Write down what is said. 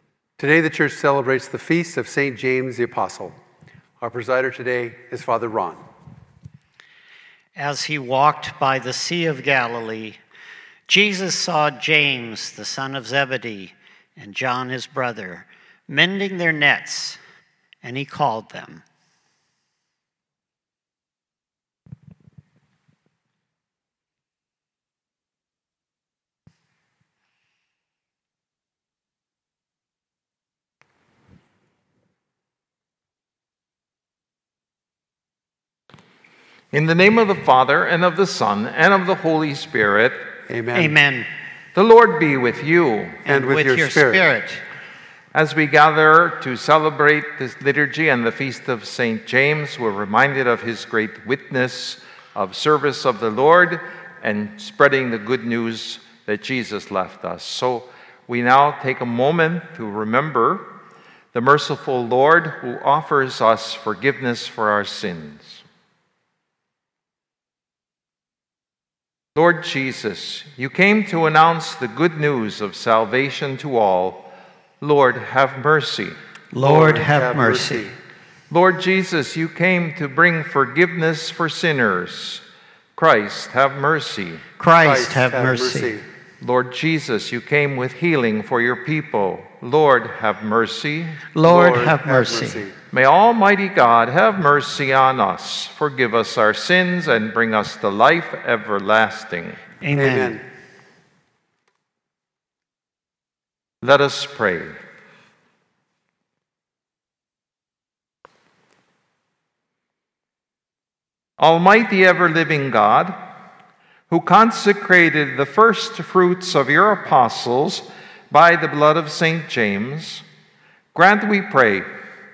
Today, the church celebrates the feast of St. James the Apostle. Our presider today is Father Ron. As he walked by the Sea of Galilee, Jesus saw James, the son of Zebedee, and John, his brother, mending their nets, and he called them. In the name of the Father, and of the Son, and of the Holy Spirit, Amen. Amen. the Lord be with you. And with your spirit. As we gather to celebrate this liturgy and the feast of St. James, we're reminded of his great witness of service of the Lord and spreading the good news that Jesus left us. So we now take a moment to remember the merciful Lord who offers us forgiveness for our sins. Lord Jesus, you came to announce the good news of salvation to all. Lord, have mercy. Lord, have, mercy. Lord Jesus, you came to bring forgiveness for sinners. Christ, have mercy. Christ, have, mercy. Lord Jesus, you came with healing for your people. Lord, have mercy. Lord, have, mercy. May Almighty God have mercy on us, forgive us our sins, and bring us to life everlasting. Amen. Amen. Let us pray. Almighty ever living God, who consecrated the first fruits of your apostles by the blood of St. James, grant, we pray,